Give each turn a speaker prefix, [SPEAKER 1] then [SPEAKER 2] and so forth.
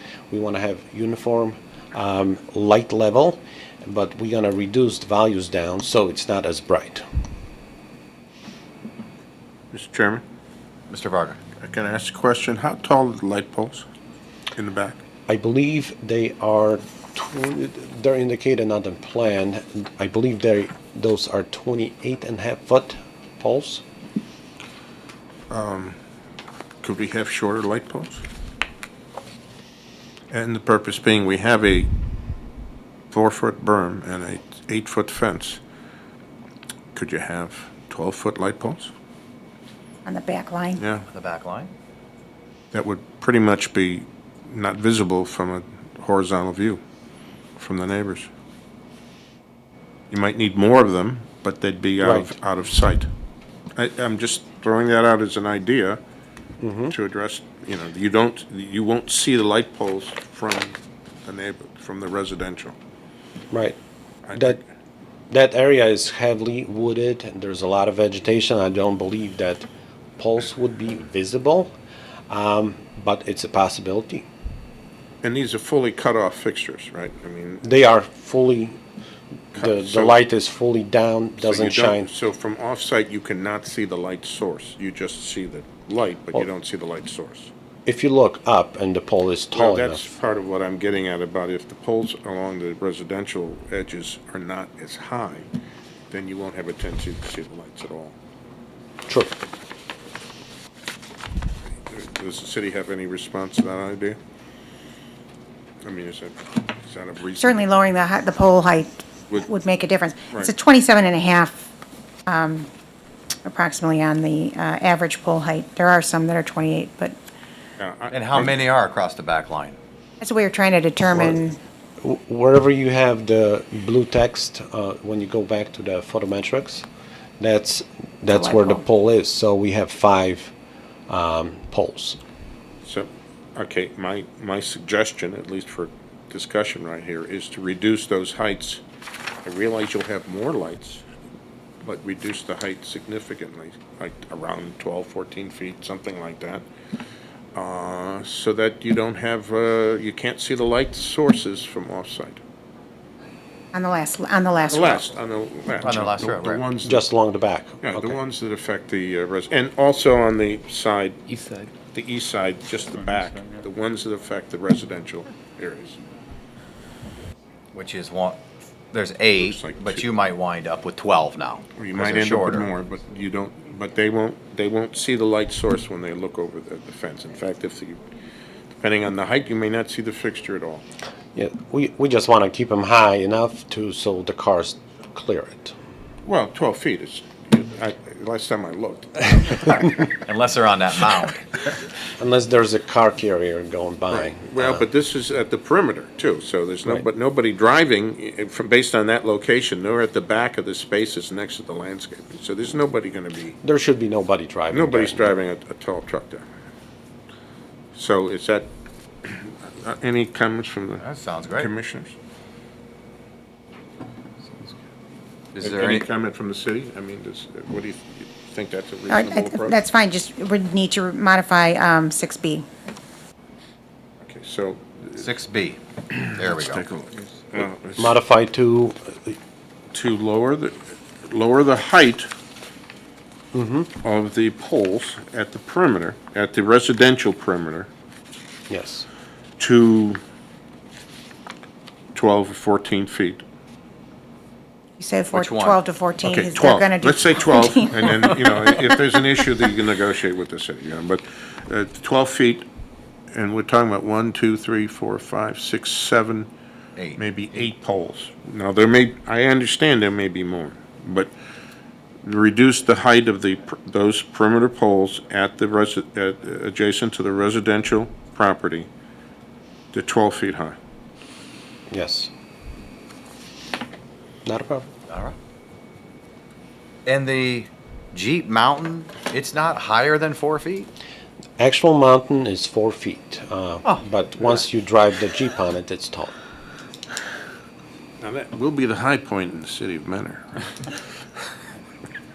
[SPEAKER 1] We want to have uniform um, light level, but we're going to reduce the values down so it's not as bright.
[SPEAKER 2] Mr. Chairman,
[SPEAKER 3] Mr. Varga.
[SPEAKER 2] I can ask a question. How tall are the light poles in the back?
[SPEAKER 1] I believe they are, tw- they're indicated on the plan, I believe they, those are 28 and a half foot poles.
[SPEAKER 2] Could we have shorter light poles? And the purpose being, we have a four-foot berm and a eight-foot fence. Could you have twelve-foot light poles?
[SPEAKER 4] on the back line.
[SPEAKER 2] Yeah,
[SPEAKER 3] The back line?
[SPEAKER 2] that would pretty much be not visible from a horizontal view from the neighbors. You might need more of them, but they'd be out of,
[SPEAKER 1] Right.
[SPEAKER 2] out of sight. I, I'm just throwing that out as an idea
[SPEAKER 1] Mm-hmm.
[SPEAKER 2] to address, you know, you don't, you won't see the light poles from the neighbor, from the residential.
[SPEAKER 1] Right.
[SPEAKER 2] I-
[SPEAKER 1] That, that area is heavily wooded, and there's a lot of vegetation. I don't believe that poles would be visible, um, but it's a possibility.
[SPEAKER 2] And these are fully cut-off fixtures, right? I mean.
[SPEAKER 1] They are fully, the, the
[SPEAKER 2] so-
[SPEAKER 1] light is fully down,
[SPEAKER 2] so you
[SPEAKER 1] doesn't
[SPEAKER 2] don't-
[SPEAKER 1] shine.
[SPEAKER 2] So from off-site, you cannot see the light source. You just see the light, but you
[SPEAKER 1] Well-
[SPEAKER 2] don't see the light source.
[SPEAKER 1] If you look up and the pole is
[SPEAKER 2] Well,
[SPEAKER 1] tall
[SPEAKER 2] that's
[SPEAKER 1] enough,
[SPEAKER 2] part of what I'm getting at about if the poles along the residential edges are not as high, then you won't have a tendency to see the lights at all.
[SPEAKER 1] true.
[SPEAKER 2] Does the city have any response to that idea? I mean, is that, is that a reason?
[SPEAKER 4] Certainly lowering the, hei- the pole height
[SPEAKER 2] Would-
[SPEAKER 4] would make a difference. It's a
[SPEAKER 2] Right.
[SPEAKER 4] 27 and a half um, approximately on the uh, average pole height. There are some that are 28, but
[SPEAKER 2] Yeah, I-
[SPEAKER 3] And how
[SPEAKER 2] I-
[SPEAKER 3] many are across the back line?
[SPEAKER 4] that's what we were trying to determine.
[SPEAKER 1] Wh- Wherever you have the blue text, uh, when you go back to the photometrics, that's, that's
[SPEAKER 4] light
[SPEAKER 1] where the
[SPEAKER 4] pole.
[SPEAKER 1] pole is. So we have five, um, poles.
[SPEAKER 2] So, okay, my, my suggestion, at least for discussion right here, is to reduce those heights. I realize you'll have more lights, but reduce the height significantly, like around 12, 14 feet, something like that. Uh, So that you don't have, uh, you can't see the light sources from offsite.
[SPEAKER 4] On the last, on the last
[SPEAKER 2] The
[SPEAKER 4] row.
[SPEAKER 2] last, on the last.
[SPEAKER 3] On the last row,
[SPEAKER 2] The
[SPEAKER 3] right.
[SPEAKER 2] ones, that-
[SPEAKER 1] Just along the back?
[SPEAKER 2] yeah, the
[SPEAKER 1] Okay.
[SPEAKER 2] ones that affect the uh, res, and also on the side,
[SPEAKER 5] East side.
[SPEAKER 2] the east side, just the back, the ones that affect the residential areas.
[SPEAKER 3] Which is one, there's eight,
[SPEAKER 2] Looks like
[SPEAKER 3] but
[SPEAKER 2] two.
[SPEAKER 3] you might wind up with 12 now.
[SPEAKER 2] Or you
[SPEAKER 3] 'cause
[SPEAKER 2] might
[SPEAKER 3] they're
[SPEAKER 2] end up with
[SPEAKER 3] shorter.
[SPEAKER 2] more, but you don't, but they won't, they won't see the light source when they look over the, the fence. In fact, if you, depending on the height, you may not see the fixture at all.
[SPEAKER 1] Yeah, we, we just want to keep them high enough to, so the cars clear it.
[SPEAKER 2] Well, twelve feet is, I, last time I looked.
[SPEAKER 3] Unless they're on that mound.
[SPEAKER 1] Unless there's a car carrier going by.
[SPEAKER 2] Well, but this is at the perimeter too, so there's no,
[SPEAKER 1] Right.
[SPEAKER 2] but nobody driving eh, from, based on that location, nor at the back of the spaces next to the landscape. So there's nobody gonna be.
[SPEAKER 1] There should be nobody driving.
[SPEAKER 2] Nobody's
[SPEAKER 1] there.
[SPEAKER 2] driving a, a tall truck there. So is that, uh, any comments from the?
[SPEAKER 3] That sounds great.
[SPEAKER 2] Commissioners?
[SPEAKER 3] Is there
[SPEAKER 2] Any
[SPEAKER 3] any,
[SPEAKER 2] comment from the city? I mean, does, what do you, you think that's a
[SPEAKER 4] All right,
[SPEAKER 2] reasonable approach?
[SPEAKER 4] That's fine, just would need to modify um, 6B.
[SPEAKER 2] Okay, so,
[SPEAKER 3] 6B? There we go.
[SPEAKER 2] uh, it's
[SPEAKER 1] Modify to,
[SPEAKER 2] to lower the, lower the height of the poles at the perimeter, at the residential perimeter,
[SPEAKER 1] yes,
[SPEAKER 2] to 12 or 14 feet.
[SPEAKER 4] You said four-
[SPEAKER 3] Which one?
[SPEAKER 4] 12 to 14.
[SPEAKER 2] Okay,
[SPEAKER 4] is they're
[SPEAKER 2] 12.
[SPEAKER 4] gonna do
[SPEAKER 2] Let's say 12,
[SPEAKER 4] 14.
[SPEAKER 2] and then, you know, if there's an issue, then you can negotiate with the city, you know, but uh, 12 feet, and we're talking about one, two, three, four, five, six, seven,
[SPEAKER 3] Eight.
[SPEAKER 2] maybe eight poles. Now, there may, I understand there may be more, but reduce the height of the, per- those perimeter poles at the resi, at, adjacent to the residential property to 12 feet high.
[SPEAKER 1] yes. Not a problem.
[SPEAKER 3] All right. And the Jeep Mountain, it's not higher than four feet?
[SPEAKER 1] Actual mountain is four feet, uh,
[SPEAKER 3] Oh.
[SPEAKER 1] but once you drive the Jeep on it, it's tall.
[SPEAKER 2] Now, that will be the high point in the city of Mentor, right?